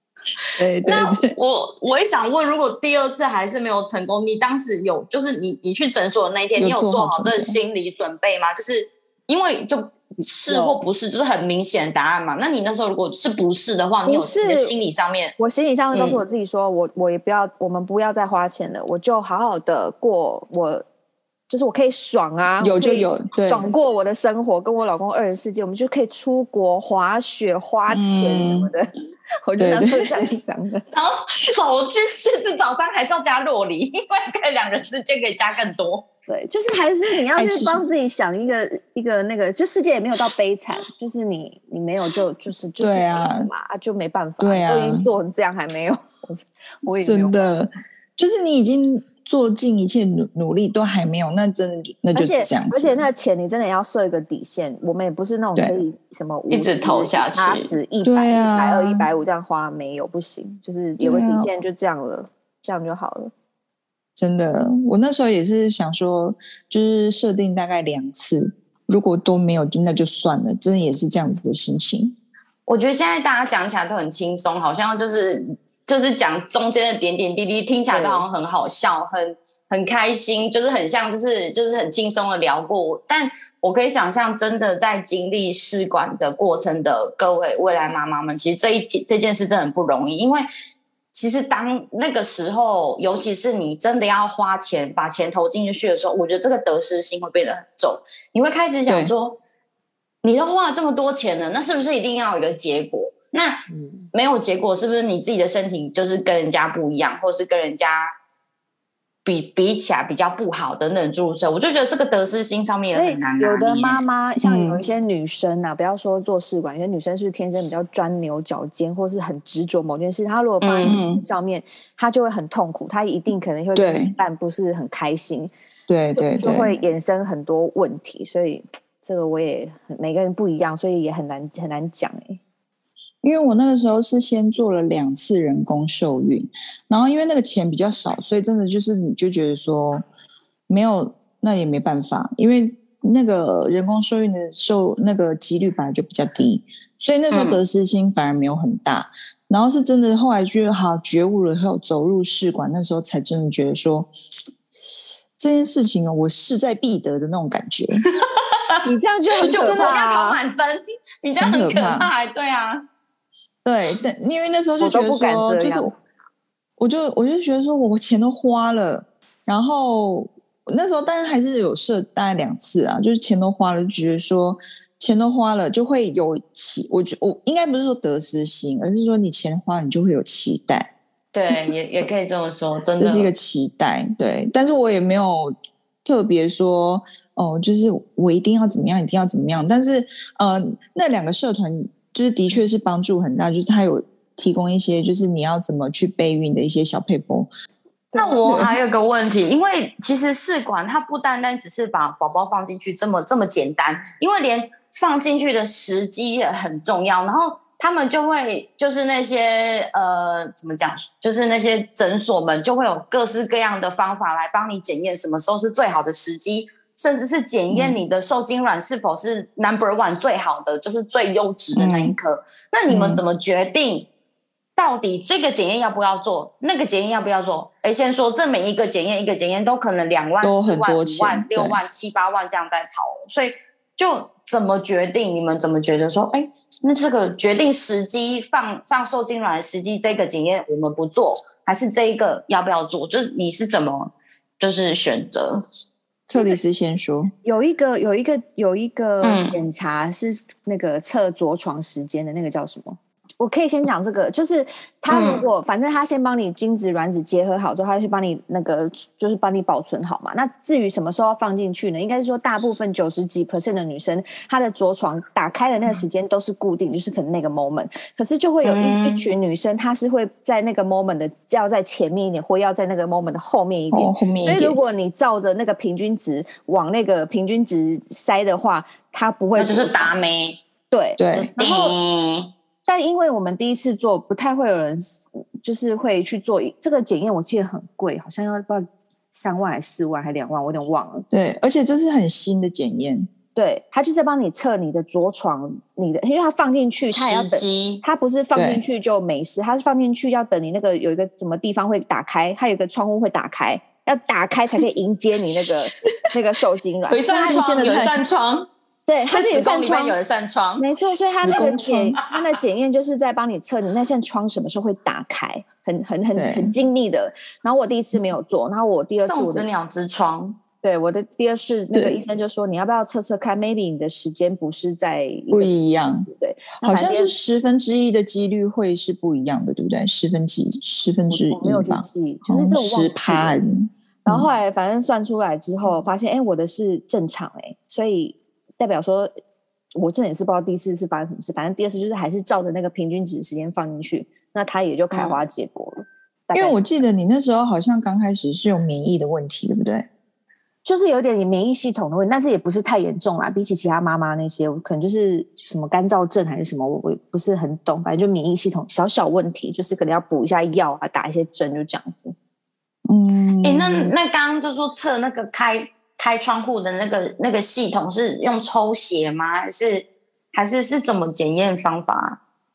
对，对，对，那我我也想问，如果第二次还是没有成功，你当时有就是你你去诊所的那一天，你有做好这个心理准备吗？就是因为就是或不是，就是很明显的答案嘛。那你那时候如果是不是的话，你有你的心理上面，我心理上面告诉我自己说，嗯、我我也不要，我们不要再花钱了，我就好好的过我。就是我可以爽啊，有就有，对，爽过我的生活，跟我老公二人世界，我们就可以出国滑雪、花钱什么的。嗯、我就当时这样想的。然后早去去吃早餐，还是要加洛梨，因为可以两人世界可以加更多。对，就是还是你要去帮自己想一个一个那个，就世界也没有到悲惨，就是你你没有就就是就是对啊嘛，就没办法，对啊，都已经做成这样还没有，我也真的就是你已经。做尽一切努努力都还没有，那真的就那就是这样子。而且那个钱你真的要设一个底线，我们也不是那种可以什么一直投下去，八十、一百、一百二、一百五这样花，没有不行，就是有个底线就这样了，啊、这样就好了。真的，我那时候也是想说，就是设定大概两次，如果都没有，就那就算了。真的也是这样子的心情。我觉得现在大家讲起来都很轻松，好像就是。就是讲中间的点点滴滴，听起来都好像很好笑，很很开心，就是很像，就是就是很轻松的聊过。但我可以想象，真的在经历试管的过程的各位未来妈妈们，其实这一这件事真的很不容易，因为其实当那个时候，尤其是你真的要花钱把钱投进去的时候，我觉得这个得失心会变得很重，你会开始想说，你都花了这么多钱了，那是不是一定要有一个结果？那没有结果，是不是你自己的身体就是跟人家不一样，或是跟人家比比起来比较不好的那种注射？我就觉得这个得失心上面也很难。有的妈妈像有一些女生啊，嗯、不要说做试管，有些女生是不是天生比较钻牛角尖，或是很执着某件事？她如果放在上面，嗯、她就会很痛苦，她一定可能会对但不是很开心。对对对，就会衍生很多问题。所以这个我也每个人不一样，所以也很难很难讲哎、欸。因为我那个时候是先做了两次人工受孕，然后因为那个钱比较少，所以真的就是你就觉得说没有，那也没办法，因为那个人工受孕的受那个几率本来就比较低，所以那时候得失心反而没有很大。嗯、然后是真的后来就好觉悟了后走入试管，那时候才真的觉得说这件事情我势在必得的那种感觉。你这样就就真的要考满分，你这样很可怕，对啊。对，但因为那时候就觉得说，就是，我就我就觉得说，我钱都花了，然后那时候当然还是有设大概两次啊，就是钱都花了，就觉得说钱都花了就会有期，我觉我应该不是说得失心，而是说你钱花了你就会有期待。对，也也可以这么说，真的这是一个期待。对，但是我也没有特别说哦，就是我一定要怎么样，一定要怎么样。但是呃，那两个社团。就是的确是帮助很大，就是他有提供一些，就是你要怎么去备孕的一些小配方。那我还有个问题，因为其实试管它不单单只是把宝宝放进去这么这么简单，因为连放进去的时机也很重要。然后他们就会就是那些呃怎么讲，就是那些诊所们就会有各式各样的方法来帮你检验什么时候是最好的时机。甚至是检验你的受精卵是否是 number one 最好的，就是最优质的那一颗。嗯、那你们怎么决定到底这个检验要不要做，那个检验要不要做？哎，先说这每一个检验，一个检验都可能两万、四万、五万、六万、七八万这样在跑，所以就怎么决定？你们怎么觉得说，哎，那这个决定时机放放受精卵的时机，这个检验我们不做，还是这一个要不要做？就是你是怎么就是选择？克里斯先说，有一个有一个有一个检查是那个测着床时间的那个叫什么？我可以先讲这个，就是他如果、嗯、反正他先帮你精子卵子结合好之后，他就帮你那个就是帮你保存好嘛。那至于什么时候要放进去呢？应该是说大部分九十几 percent 的女生，她的着床打开的那个时间都是固定，嗯、就是可能那个 moment。可是就会有一、嗯、一群女生，她是会在那个 moment 的要在前面一点，或要在那个 moment 的后面一点。哦、后面一点。所以如果你照着那个平均值往那个平均值塞的话，它不会就是打没。对对，然后。但因为我们第一次做，不太会有人就是会去做这个检验。我记得很贵，好像要不知道三万还是四万还两万，我有点忘了。对，而且这是很新的检验。对，他就在帮你测你的着床，你的，因为他放进去，他也要等，他不是放进去就没事，他是放进去要等你那个有一个什么地方会打开，它有一个窗户会打开，要打开才可以迎接你那个 那个受精卵。有扇窗，有扇窗。对，它是有扇窗，有一扇窗，没错。所以它那个检，它的检验就是在帮你测你那扇窗什么时候会打开，很很很很精密的。然后我第一次没有做，然后我第二次我的送子鸟之窗，对，我的第二次那个医生就说你要不要测测看，maybe 你的时间不是在不一样，对，好像是十分之一的几率会是不一样的，对不对？十分之一，十分之一吧，没有去记，就是这种十趴。然后后来反正算出来之后，发现哎，我的是正常哎，所以代表说。我真的也是不知道第四次是发生什么事，反正第二次就是还是照着那个平均值时间放进去，那它也就开花结果了。嗯、因为我记得你那时候好像刚开始是有免疫的问题，对不对？就是有点免疫系统的问题，但是也不是太严重啦。比起其他妈妈那些，我可能就是什么干燥症还是什么，我我不是很懂。反正就免疫系统小小问题，就是可能要补一下药啊，打一些针，就这样子。嗯，哎、欸，那那刚刚就说测那个开。开窗户的那个那个系统是用抽血吗？还是还是是怎么检验方法？